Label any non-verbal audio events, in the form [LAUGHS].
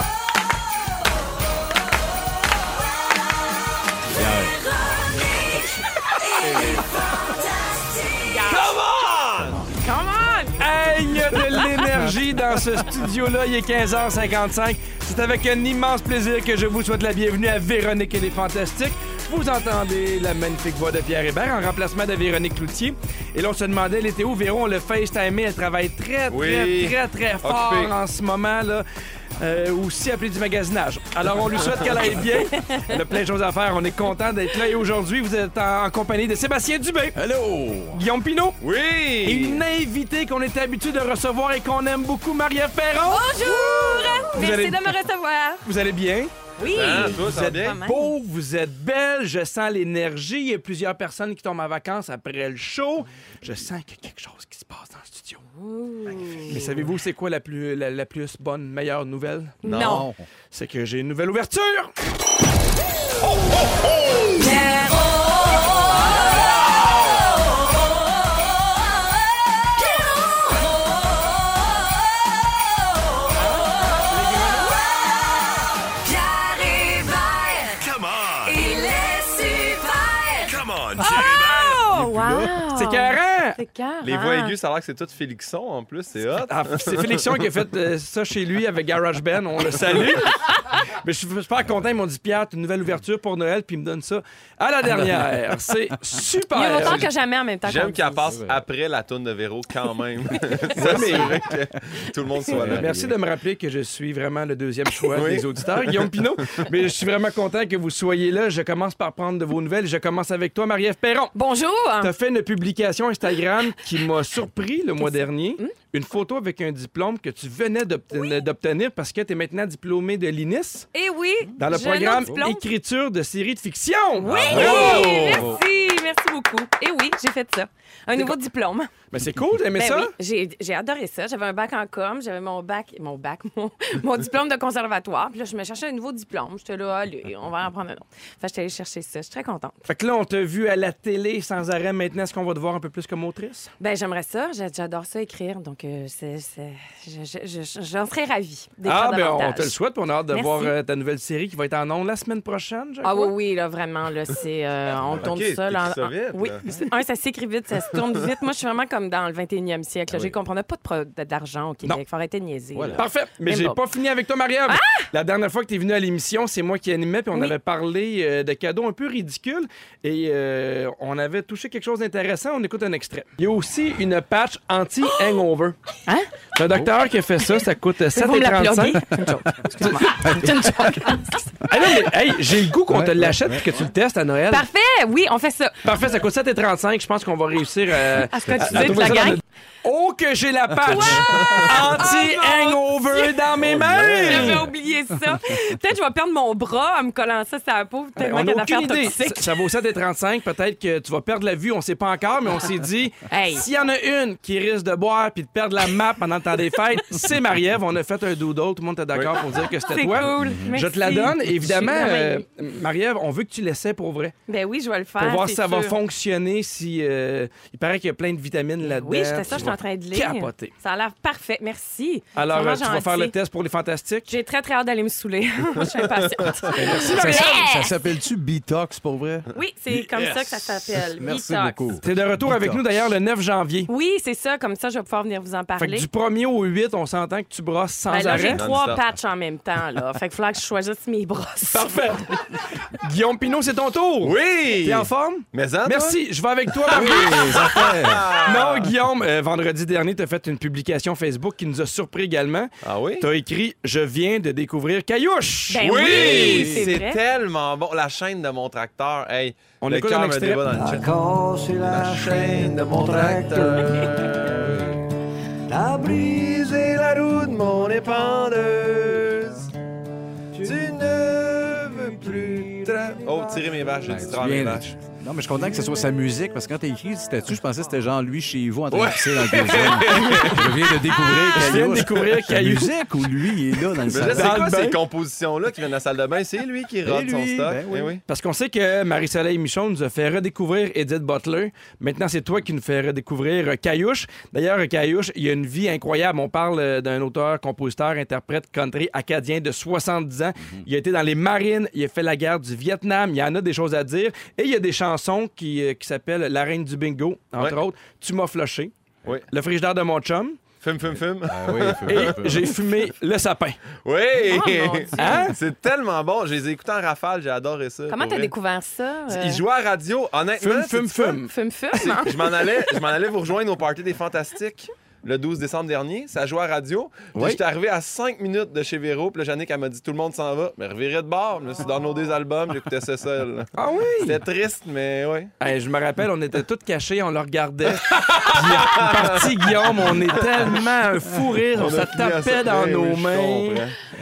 studio-là. Il est 15h55. C'est avec un immense plaisir que je vous souhaite la bienvenue à Véronique et les Fantastiques. Vous entendez la magnifique voix de Pierre Hébert en remplacement de Véronique Cloutier. Et là, on se demandait, elle était où? Véron, on le FaceTime. Elle travaille très, très, Oui. très, très fort en ce moment. là. Euh, aussi appelé du magasinage. Alors, on lui souhaite qu'elle aille bien. Elle a plein de choses à faire. On est content d'être là. Et aujourd'hui, vous êtes en, en compagnie de Sébastien Dubé, Hello! Guillaume Pinot, et Oui! une invitée qu'on est habitué de recevoir et qu'on aime beaucoup, Marie-Ève Perron. Bonjour! Merci allez- de me recevoir. Vous allez bien? Oui. Toi, va Vous êtes bien? Beau, vous êtes belle, je sens l'énergie. Il y a plusieurs personnes qui tombent en vacances après le show. Je sens qu'il y a quelque chose qui se passe dans le studio. Mais savez-vous, c'est quoi la plus, la, la plus bonne, meilleure nouvelle? Non. C'est que j'ai une nouvelle ouverture! Pierre Hébert, Come on! il est super. Come on, Jerry Oh, wow. C'est carré! C'est carré. Les voix aiguës, ça a l'air que c'est tout Félixon en plus, c'est hot. Ah, c'est Félixon qui a fait euh, ça chez lui avec GarageBand. On le salue. [LAUGHS] Mais je suis super content. Ils m'ont dit Pierre, une nouvelle ouverture pour Noël, puis ils me donnent ça à la dernière. [LAUGHS] C'est super. Il y a longtemps que jamais en même temps. J'aime le qu'elle passe après la tourne de Véro quand même. [LAUGHS] S'assurer que tout le monde soit là. Merci de me rappeler que je suis vraiment le deuxième choix Oui. des auditeurs, Guillaume Pinot. Mais je suis vraiment content que vous soyez là. Je commence par prendre de vos nouvelles. Je commence avec toi, Marie-Ève Perron. Bonjour. Tu as fait une publication Instagram qui m'a surpris le mois dernier. Une photo avec un diplôme que tu venais d'obten- d'obtenir parce que tu es maintenant diplômé de l'INIS Eh oui. dans le programme écriture de séries de fiction. Oui, merci, merci beaucoup. Et oui, j'ai fait ça. Un nouveau diplôme. Mais c'est cool, t'aimais Ben ça? oui, j'ai, j'ai adoré ça. J'avais un bac en com, j'avais mon bac, mon bac, [LAUGHS] mon, mon diplôme de conservatoire. Puis là, je me cherchais un nouveau diplôme. J'étais là, allez, on va en prendre un autre. Fait que j'étais allée chercher ça. Je suis très contente. Fait que là, on t'a vu à la télé sans arrêt. Maintenant, est-ce qu'on va te voir un peu plus comme autrice? Ben, j'aimerais ça. J'a- J'adore ça écrire. Donc, euh, c'est, c'est- je- je- je- j'en serais ravie d'écrire Ah, ben on davantage. te le souhaite. puis On a hâte de Merci. voir euh, ta nouvelle série qui va être en ondes la semaine prochaine, je Ah crois. oui, oui, là, vraiment, là, c'est... euh, on [LAUGHS] tourne Ok, ça, là. Ça vite, oui, [LAUGHS] un, ça s'écrit vite, ça se tourne [LAUGHS] vite. Moi, je suis vraiment comme dans le 21e siècle. là. J'ai compris, on n'a pas de d'argent au Québec. Non. Faut arrêter de niaiser. Parfait. Mais j'ai pas. fini avec toi, Marie-Ève. La dernière fois que tu es venue à l'émission, c'est moi qui animais, puis on Oui. avait parlé euh, de cadeaux un peu ridicules et euh, on avait touché quelque chose d'intéressant. On écoute un extrait. Il y a aussi une patch anti-hangover. [GASPS] Hein? C'est un docteur qui a fait ça. Ça coûte Vous me la 7,35. pluguez? C'est une joke. Excuse-moi. [LAUGHS] C'est une joke. Ah non, mais hey, j'ai le goût qu'on te l'achète et que tu le testes à Noël. Parfait, oui, on fait ça. Parfait, ça coûte 7,35. Je pense qu'on va réussir euh, À à dis, trouver la gang? Oh, que j'ai la patch anti-hangover dans mes J'avais mains! oublié ça. Peut-être que je vais perdre mon bras en me collant ça sur la peau, tellement On a aucune idée. Ça, ça vaut 7,35. Peut-être que tu vas perdre la vue, on sait pas encore, mais on s'est dit, Hey. s'il y en a une qui risque de boire puis de perdre la map pendant le temps des fêtes, c'est Marie-Ève. On a fait un doodle, tout le monde était d'accord pour dire que c'était C'est toi. cool. Je te la donne. Et évidemment, euh. Marie-Ève, on veut que tu l'essaies pour vrai. Ben oui, je vais le faire. Pour voir si ça va fonctionner, si... euh, il paraît qu'il y a plein de vitamines là-dedans. Oui, ça, je suis en train de lire. Capoter. Ça a l'air parfait. Merci. Alors, euh, tu vas faire le test pour les fantastiques? J'ai très, très hâte d'aller me saouler. [LAUGHS] je suis impatiente. [LAUGHS] Ça, Yes! ça s'appelle-tu Bitox pour vrai? Oui, c'est comme ça que ça s'appelle. [LAUGHS] Merci Detox. beaucoup. Tu es de retour avec nous d'ailleurs le 9 janvier. Oui, c'est ça. Comme ça, je vais pouvoir venir vous en Fait que parler. du 1er au 8, on s'entend que tu brosses sans Ben là, arrêt. j'ai trois patchs en même temps. Là. Fait qu'il faudra que je choisisse mes brosses. Parfait. Guillaume Pinot, c'est ton tour. Oui! T'es en forme? Mais ça, toi? Merci. Je vais avec toi. Marie. Non, Guillaume, euh, vendredi dernier, tu as fait une publication Facebook qui nous a surpris également. Ah oui? Tu as écrit Je viens de découvrir Caillouche. Ben oui, c'est c'est tellement bon. La chaîne de mon tracteur, hey, On le écoute cœur un me extrait. débat dans le chat. cassé la chaîne de mon tracteur. T'as brisé la roue de mon épendeuse. Tu ne veux plus tra- Oh, tirer mes vaches, j'ai dit Tu tirer mes vaches. Non, mais je suis content que ce soit sa musique parce que quand t'as écrit statut, je pensais que c'était genre lui chez vous en train de pisser dans le cuisine. [LAUGHS] je viens de découvrir Je viens de Caillouche. découvrir La Caillouche. musique ou lui, il est là dans le Mais là, salon. c'est quoi le ces bain. compositions-là qui viennent de la salle de bain? C'est lui qui rôde son stock. ben oui. Eh oui. Parce qu'on sait que Marie-Soleil Michon nous a fait redécouvrir Edith Butler. Maintenant, c'est toi qui nous fais redécouvrir Caillouche. D'ailleurs, Caillouche, il a une vie incroyable. On parle euh, d'un auteur, compositeur, interprète country acadien de 70 ans. Il a été dans les marines, il a fait la guerre du Vietnam. Il y en a des choses à dire. Et il y a des chansons qui, euh, qui s'appellent La reine du bingo, entre Ouais. autres. Tu m'as flushé. Oui. Le frigidaire de mon chum. Fume, fume, fume. Ah oui, faut- Et j'ai fumé le sapin. Oui! Oh. Hein? C'est tellement bon. Je les ai écoutés en rafale. J'ai adoré ça. Comment t'as découvert ça? euh? Ils jouaient à radio. Honnêtement, Fume, fume, fume. Fume, fume, hein? Je m'en allais, je m'en allais vous rejoindre au Party des Fantastiques le 12 décembre dernier. Ça jouait à radio. Puis Oui. J'étais arrivé à 5 minutes de chez Véro. Puis là, Jannick, elle m'a dit tout le monde s'en va. Mais revirais de bord. Je me suis downloadé des albums. J'écoutais ça seul. Ah oui? C'était triste, mais ouais. Hey, je me rappelle, on était tous cachés, on le regardait. [LAUGHS] Puis, parti Guillaume, on est tellement un fou rire, On à tapait dans Oui, nos oui, mains.